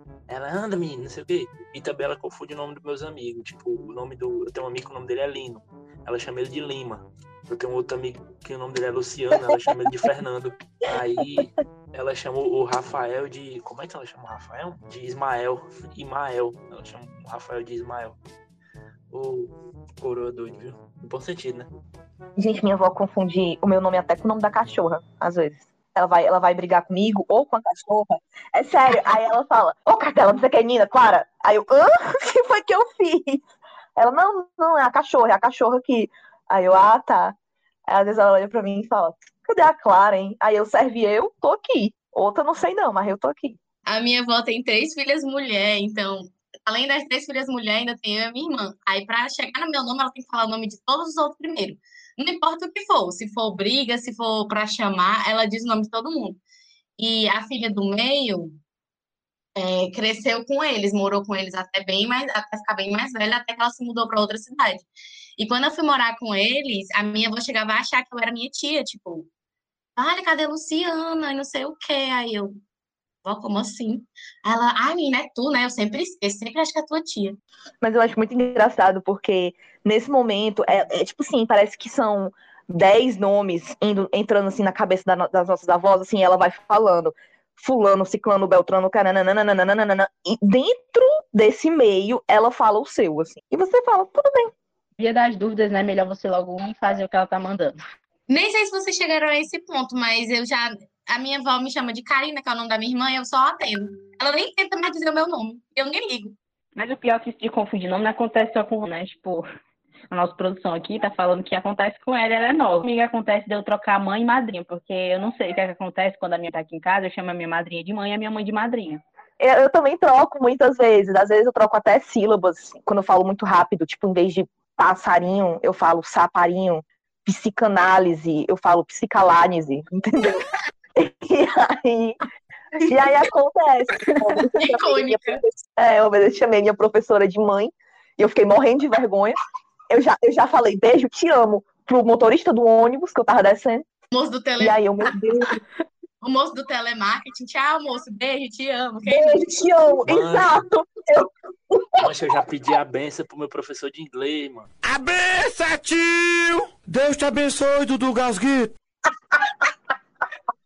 Ela anda, menino, não sei o quê. E também ela confunde o nome dos meus amigos. Tipo, o nome do. Eu tenho um amigo que o nome dele é Lino. Ela chama ele de Lima. Eu tenho outro amigo que o nome dele é Luciano, ela chama ele de Fernando. Aí ela chama o Rafael de. Como é que ela chama o Rafael? De Ismael. Imael. Ela chama o Rafael de Ismael. O coroa doido, viu? No bom sentido, né? Gente, minha avó confunde o meu nome até com o nome da cachorra, às vezes. Ela vai, ela vai brigar comigo ou com a cachorra. É sério. Aí ela fala, ô Cartela, não sei o que é Nina, Clara. Aí eu, hã? O que foi que eu fiz? Ela, não, não, é a cachorra, é a cachorra que. Aí eu, ah, tá. Aí às vezes ela olha pra mim e fala, cadê a Clara, hein? Aí eu servi, eu tô aqui. Outra não sei não, mas eu tô aqui. A minha avó tem três filhas mulher, então, além das três filhas mulher, ainda tem eu e a minha irmã. Aí, pra chegar no meu nome, ela tem que falar o nome de todos os outros primeiro. Não importa o que for, se for briga, se for pra chamar, ela diz o nome de todo mundo. E a filha do meio é, cresceu com eles, morou com eles até bem mais, até ficar bem mais velha, até que ela se mudou para outra cidade. E quando eu fui morar com eles, a minha avó chegava a achar que eu era minha tia, tipo, olha, cadê Luciana? E não sei o quê. Aí eu, vó, como assim? Ela, ai, menina, é tu, né? Eu sempre esqueço, sempre acho que é tua tia. Mas eu acho muito engraçado, porque nesse momento, é, é tipo assim, parece que são dez nomes indo, entrando assim na cabeça da das nossas avós, assim, ela vai falando. Fulano, Ciclano, Beltrano, cananana, e dentro desse meio, ela fala o seu, assim. E você fala, tudo bem. Dia das dúvidas, né? Melhor você logo ir fazer o que ela tá mandando. Nem sei se vocês chegaram a esse ponto, mas eu já. A minha avó me chama de Karina, que é o nome da minha irmã, e eu só atendo. Ela nem tenta mais dizer o meu nome. Eu nem ligo. Mas o pior é que isso de confundir nome não acontece só com, né? Tipo, a nossa produção aqui tá falando que acontece com ela, ela é nova. Comigo acontece de eu trocar mãe e madrinha, porque eu não sei o que, é que acontece quando a minha tá aqui em casa, eu chamo a minha madrinha de mãe e a minha mãe de madrinha. Eu, eu também troco muitas vezes. Às vezes eu troco até sílabas, quando eu falo muito rápido. Tipo, em vez de passarinho, eu falo saparinho. Psicanálise, eu falo psicalánise, entendeu? E aí, e aí acontece. Profe- É, uma vez eu chamei minha professora de mãe e eu fiquei morrendo de vergonha. Eu já, eu já falei beijo, te amo, pro motorista do ônibus que eu tava descendo. O moço do tele... E aí eu, meu Deus, o moço do telemarketing. Tchau, moço. Beijo, te amo. Quem beijo, te amo. Mãe. Exato. Eu, Mancha, eu já pedi a benção pro meu professor de inglês, mano. A benção, tio! Deus te abençoe, Dudu Gasguito.